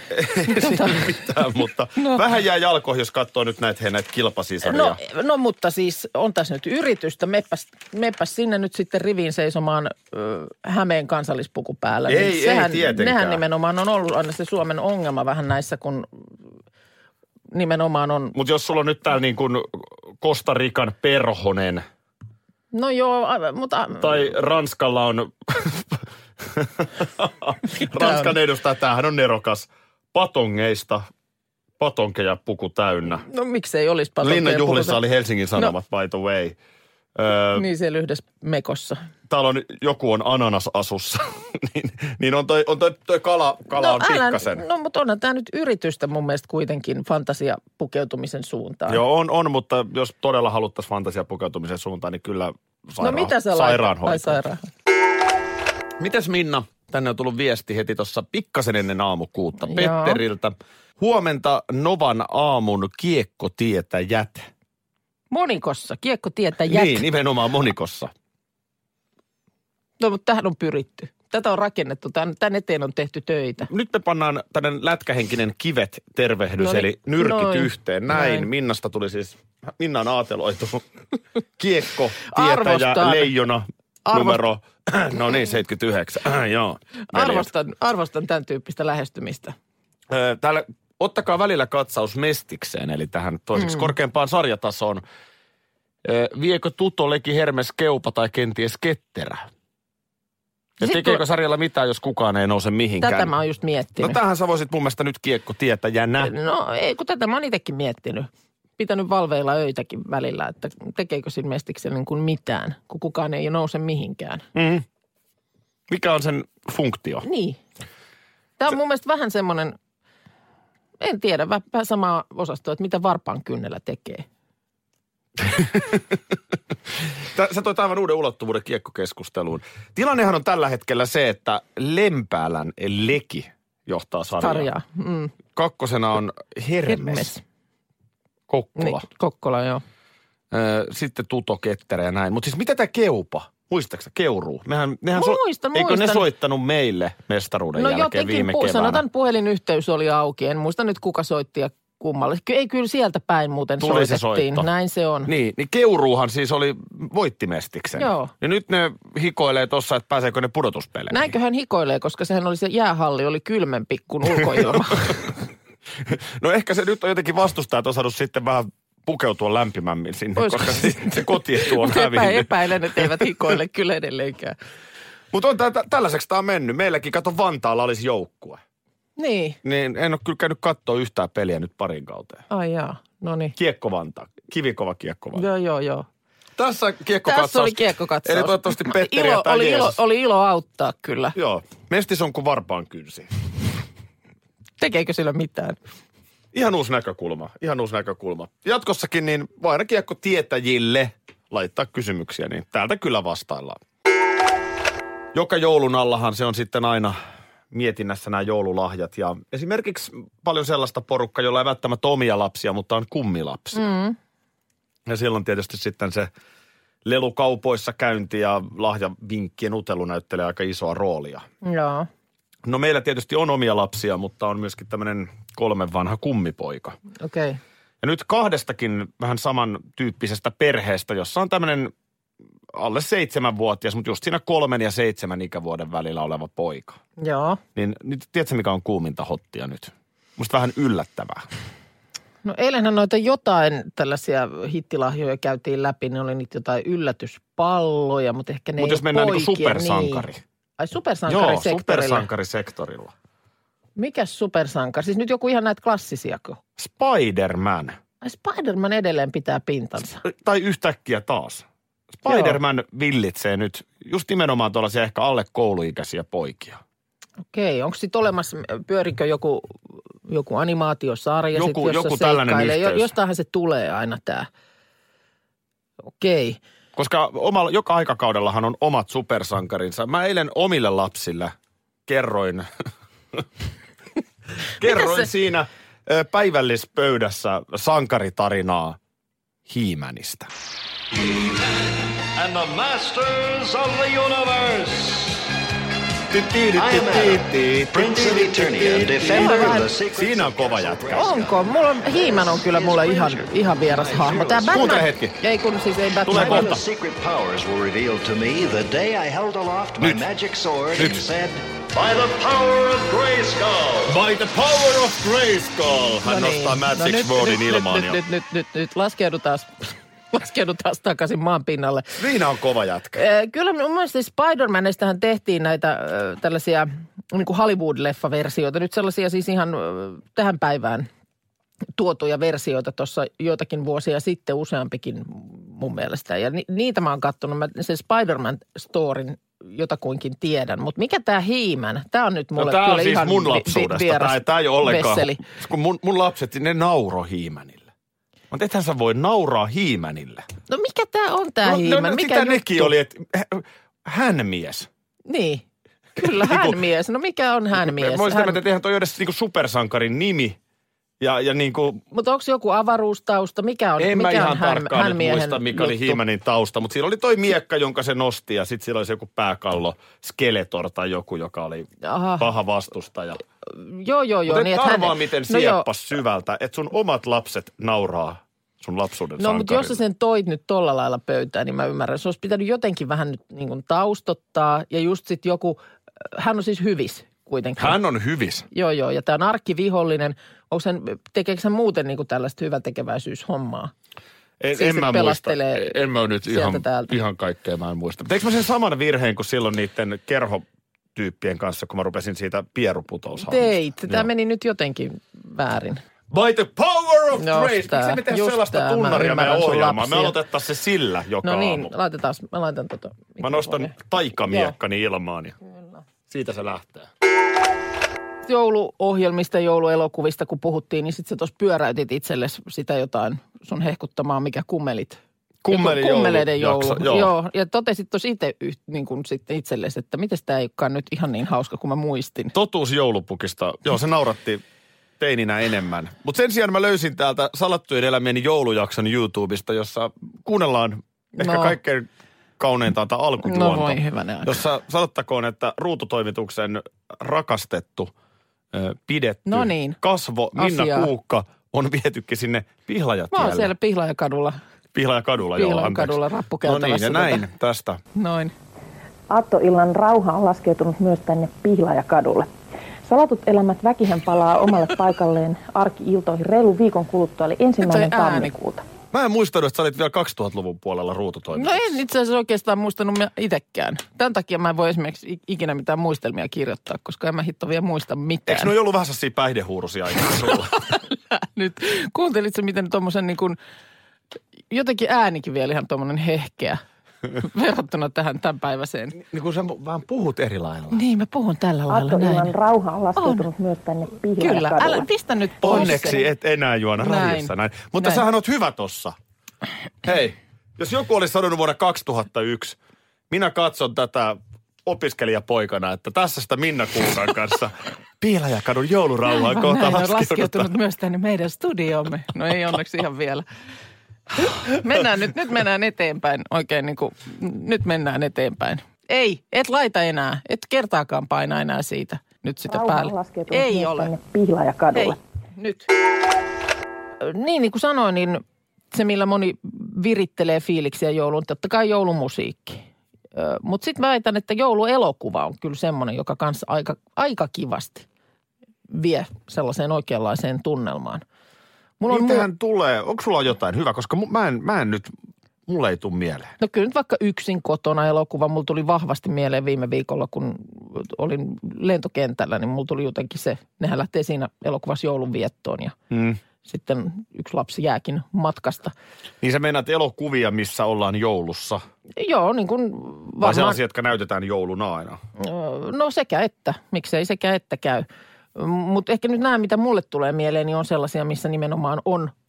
Ei siinä mitään, mutta no. vähän jää jalkoihin, jos katsoo nyt näitä, hei, näitä kilpasisaria. No, no mutta siis on tässä nyt yritystä. Meppäs, meppäs sinne nyt sitten riviin seisomaan ö, Hämeen kansallispuku päällä. Niin Ei, ei tietenkään. Nehän nimenomaan on ollut aina se Suomen ongelma vähän näissä, kun nimenomaan on... Mutta jos sulla on nyt täällä niin kuin Kostarikan perhonen, No joo, a- mutta... tai Ranskalla on... Ranskan edustaja, tämähän on nerokas. Patongeista, patonkeja puku täynnä. No miksei olisi patonkeja Linnan juhlissa puhuta. oli Helsingin Sanomat, no. by the way. Öö, Niin siellä yhdessä mekossa. täällä on, joku on ananasasussa, niin, niin on toi, on toi, toi kala, kala no, on älä- pikkasen. No mutta onhan tämä nyt yritystä mun mielestä kuitenkin fantasia pukeutumisen suuntaan. Joo, on, on, mutta jos todella haluttaisiin fantasia pukeutumisen suuntaan, niin kyllä No sairaan, mitä sä sairaanhoito. laitat? sairaan. Mites Minna? Tänne on tullut viesti heti tuossa pikkasen ennen aamukuutta Joo. Petteriltä. Huomenta Novan aamun kiekkotietäjät. Monikossa, kiekko tietää jät. Niin, nimenomaan monikossa. No mutta tähän on pyritty. Tätä on rakennettu, tämän, tämän eteen on tehty töitä. Nyt me pannaan tänne lätkähenkinen kivet tervehdys, Noniin. eli nyrkit No niin. Noin. yhteen. Näin. Noin. Minnasta tuli siis, Minna on aateloitu. Kiekko, tietäjä, Arvostan. leijona, Arvostan. numero, no niin, 79, joo. veljet. Arvostan, arvostan tämän tyyppistä lähestymistä. Ö, Täällä ottakaa välillä katsaus mestikseen, eli tähän toiseksi mm. korkeampaan sarjatasoon. Ö, Viekö Tuto, Leki, Hermes, Keupa tai kenties Ketterä? Ja Sit tekeekö tuli- sarjalla mitään, jos kukaan ei nouse mihinkään? Tätä mä oon just No miettinyt. tähän sä voisit mun mielestä nyt kiekko tietäjänä. no ei, kun tätä mä oon itsekin miettinyt. Pitänyt valveilla öitäkin välillä, että tekeekö siinä mestiksellä niin kuin mitään, kun kukaan ei nouse mihinkään. Mm. Mikä on sen funktio? Niin. Tämä on mun mielestä vähän semmoinen, en tiedä, vä- vähän samaa osastoa, että mitä varpaan kynnellä tekee. Tä- Sä toit aivan uuden ulottuvuuden kiekkokeskusteluun. Tilannehan on tällä hetkellä se, että Lempäälän leki johtaa sarjaa. Tarjaa. Mm. Kakkosena on Hermes, Hermes. Hermes. Kokkola. Niin, Kokkola, joo. Niin. Öö, sitten Tuto Ketterä ja näin. Mutta siis mitä tämä Keupa? Muistaaksä Keuruu? Mehän, nehän Mä muistan, Eikö ne muistan. soittanut meille mestaruuden No jälkeen jotenkin, viime pu- keväänä? sanotaan puhelinyhteys oli auki. En muista nyt kuka soitti ja kummalle. Ky- ei kyllä sieltä päin muuten Tuli se soitettiin. soitto. Näin se on. Niin, niin Keuruuhan siis oli voittimestiksen. Joo. Ja nyt ne hikoilee tossa, että pääseekö ne pudotuspeleihin. Näinkö hän hikoilee, koska sehän oli se jäähalli, oli kylmempi kuin ulkoilma. No ehkä se nyt on jotenkin vastustajat osannut sitten vähän pukeutua lämpimämmin sinne, Olisiko koska se- se, se kotietu on Mutta epä, hävinnyt. epäilen, että eivät hikoile kyllä edelleenkään. Mutta on tää, tä- tällaiseksi tämä on mennyt. Meilläkin, kato, Vantaalla olisi joukkue. Niin, Niin en ole kyllä käynyt katsoa yhtään peliä nyt parin kauteen. ai jaa, no niin. Kiekko Vantaa. Kivikova kiekko Vantaa. Joo, joo, joo. Tässä kiekkokatsaus. Tässä oli kiekkokatsaus. Eli toivottavasti Petteri ilo, ilo, oli, ilo, oli ilo auttaa kyllä. Joo. Mestis on kuin varpaan kynsi. Tekeekö sillä mitään? Ihan uusi näkökulma, ihan uusi näkökulma. Jatkossakin niin voi aina kiekkotietäjille laittaa kysymyksiä, niin täältä kyllä vastaillaan. Joka joulun allahan se on sitten aina mietinnässä nämä joululahjat. Ja esimerkiksi paljon sellaista porukkaa, jolla ei välttämättä omia lapsia, mutta on kummilapsia. Mm. Ja silloin tietysti sitten se lelukaupoissa käynti ja lahjavinkkien utelu näyttelee aika isoa roolia. Joo. No meillä tietysti on omia lapsia, mutta on myöskin tämmöinen kolmen vanha kummipoika. Okei. Okay. Ja nyt kahdestakin vähän samantyyppisestä perheestä, jossa on tämmöinen alle seitsemänvuotias, mutta just siinä kolmen ja seitsemän ikävuoden välillä oleva poika. Joo. Niin nyt tiedätkö, mikä on kuuminta hottia nyt? Musta vähän yllättävää. No eilenhän noita jotain tällaisia hittilahjoja käytiin läpi, niin oli niitä jotain yllätyspalloja, mutta ehkä ne Mutta ei jos ole mennään niinku poikia, supersankari. Niin. Ai supersankari Joo, supersankarisektorilla. Mikä supersankari? Siis nyt joku ihan näitä klassisia. Spider-Man. Ai Spider-Man edelleen pitää pintansa. Tai yhtäkkiä taas. Spider-Man villitsee nyt just nimenomaan tuollaisia ehkä alle kouluikäisiä poikia. Okei, onko sitten olemassa, pyörikö joku, joku animaatiosarja? Joku- sit, jossa joku tällainen seikkailee? Jo- yhteys. Jostainhan se tulee aina tämä. Okei. Koska omalla, joka aikakaudellahan on omat supersankarinsa. Mä eilen omille lapsille kerroin, kerroin siinä ö, päivällispöydässä sankaritarinaa Hiimänistä. and the masters of the universe. Prince of Eternia, defender of the secrets Siinä on of kova Castle jätkä. Grayskull. Onko? Mulla on, Hiiman on kyllä mulle ihan, ihan vieras hahmo. Tää Batman, Kuuntele hetki. Ei kun siis ei Batman. Tulee My kohta. little secret powers were revealed to me the day I held aloft my Nyt. magic sword Nyt. and said, By the power of Grayskull, By the power of Grayskull! Hän No nostaa niin. Magic nyt- Swordin nyt- ilmaan. Nyt, ja- nyt, nyt, nyt, nyt, nyt laskeudutaan, laskeudutaan takaisin maan pinnalle. Siinä on kova jätkä. Ö, Kyllä mun mielestä Spider-Manistähän tehtiin näitä ö, tällaisia niin kuin Hollywood-leffaversioita. Nyt sellaisia siis ihan ö, tähän päivään tuotuja versioita tuossa joitakin vuosia sitten, useampikin mun mielestä. Ja ni- niitä mä oon kattonut, mä sen Spider-Man-storin jotakuinkin tiedän. Mutta mikä tämä hiimän? Tämä on nyt mulle No, tää kyllä on siis ihan vi- mun vi- lapsuudesta. vieras tää, tää ei ole ollenkaan. vesseli. Kun mun, mun lapset, ne nauro hiimänille. Mutta ethän sä voi nauraa hiimänille. No mikä tämä on tämä no, hiimän? no, mikä sitä juttu? nekin oli, että hän mies. Niin. Kyllä hän mies. No mikä on hän mies? Mä olin sitä Hän- mieltä, että eihän toi ole edes niinku supersankarin nimi. Ja, ja niinku, Mutta onko joku avaruustausta? Mikä on, en mikä mä ihan on hän, tarkkaan hän nyt miehen muista, mikä juttu? oli Hiimanin tausta. Mutta siinä oli toi miekka, jonka se nosti ja sitten siellä oli se joku pääkallo, Skeletor tai joku, joka oli Aha. paha vastustaja. Joo, joo, joo. Mutta et että arvaa, hän- miten no, joo. sieppas syvältä, että sun omat lapset nauraa sun lapsuuden No, mutta jos sä sankarille. sen toit nyt tolla lailla pöytään, niin mä ymmärrän. Se olisi pitänyt jotenkin vähän nyt niin kuin taustottaa ja just sit joku, hän on siis hyvis kuitenkin. Hän on hyvis. Joo, joo, ja tämä on arkkivihollinen. Onko hän, tekeekö hän muuten niin kuin tällaista hyväntekeväisyyshommaa? En, Siis en se mä muista. pelastelee En mä nyt sieltä ihan, täältä. ihan kaikkea mä en muista. Teekö mä sen saman virheen kuin silloin niiden kerhotyyppien kanssa, kun mä rupesin siitä pieruputoushammasta? Teit, tämä meni nyt jotenkin väärin. By the power of Just grace! Miksi tää, me tehdä just sellaista tää, mä tunnaria meidän ymmärrän sun ohjelmaan? Me lapsia. aloitettaisiin se sillä joka No niin, aamu. laitetaan, mä laitan tota. Mä nostan taikamiekkani ilmaan ja siitä se lähtee. jouluohjelmista, jouluelokuvista, kun puhuttiin, niin sitten sä tuossa pyöräytit itsellesi sitä jotain sun hehkuttamaa, mikä kummelit. Kummelin Joku kummeleiden joulu. joulujakso, Joo. joo. joo. ja totesit tuossa itse niin kuin sitten itsellesi, että miten tämä ei olekaan nyt ihan niin hauska kuin mä muistin. Totuus joulupukista. Joo, se nauratti teininä enemmän. Mutta sen sijaan mä löysin täältä Salattujen elämieni joulujakson YouTubesta, jossa kuunnellaan ehkä No. kaikkein kauneinta tämä alkutuonto. No voi hyvänä aika. Jossa sanottakoon, että ruututoimituksen rakastettu, ö, pidetty, No niin. kasvo Minna Asiaa. Kuukka on vietykin sinne Mä Pihlajatielle. oon siellä Pihlajakadulla, Pihlajakadulla, joo, anteeksi. Pihlajakadulla No rappukäytävässä. niin, ja tota- näin tästä. Noin. Aattoillan rauha on laskeutunut myös tänne Pihlaajakadulle. Salatut elämät väkihän palaa omalle paikalleen arki-iltoihin reilu viikon kuluttua, eli ensimmäinen ääni. tammikuuta. Mä en muistanut, että sä olit vielä 2000-luvun puolella ruututoimitus. No en itse asiassa oikeastaan muistanut mä itsekään. Tämän takia mä en voi esimerkiksi ik- ikinä mitään muistelmia kirjoittaa, koska en mä hitto vielä muista mitään. Eikö ne ollut vähän sellaisia päihdehuurusia aikaa sulla? nyt. Kuuntelitko miten tuommoisen niin kuin, jotenkin äänikin vielä ihan tuommoinen hehkeä verrattuna tähän tämänpäiväiseen. niin kun sä vähän puhut eri lailla. Niin, mä puhun tällä lailla Aattoillan näin. rauha on laskeutunut myös tänne Kyllä, Pihlajankadulle. älä pistä nyt pois. Onneksi et enää juona Näin. radiossa näin. Mutta Näin. sähän oot hyvä tossa. Hei, jos joku olisi sanonut vuonna 2001, minä katson tätä opiskelijapoikana, että tässä sitä Minna Kuukan kanssa Piilajakadun joulurauhaa Niin Aivan kohta näin, on laskeudutaan. laskeutunut myös tänne meidän studioomme. No ei onneksi ihan vielä. Mennään nyt, nyt mennään eteenpäin oikein niin kuin, nyt mennään eteenpäin. Ei, et laita enää, et kertaakaan paina enää siitä nyt sitä Rauha päälle. on laskeutunut Ei myös ole. tänne Pihlajankadulle. Ei, nyt. Niin, niin kuin sanoin, niin se millä moni virittelee fiiliksiä jouluun, totta kai joulumusiikki. Mutta sitten väitän, että jouluelokuva on kyllä semmoinen, joka kanssa aika, aika kivasti vie sellaiseen oikeanlaiseen tunnelmaan. Mulla on muu... Mitähän tulee? Onko sulla jotain hyvä? Koska mu- mä en, mä en nyt, mulle ei tule mieleen. No kyllä nyt vaikka yksin kotona elokuva, mulla tuli vahvasti mieleen viime viikolla, kun olin lentokentällä, niin mulla tuli jotenkin se, nehän lähtee siinä elokuvassa joulunviettoon ja Mm. sitten yksi lapsi jääkin matkasta. Niin sä meinaat elokuvia, missä ollaan joulussa. Joo, niin kuin Vai varmaan, sellaisia, jotka näytetään jouluna aina. Öö, no sekä että, miksei sekä että käy. Mutta ehkä nyt nämä, mitä mulle tulee mieleen, niin on sellaisia, missä nimenomaan on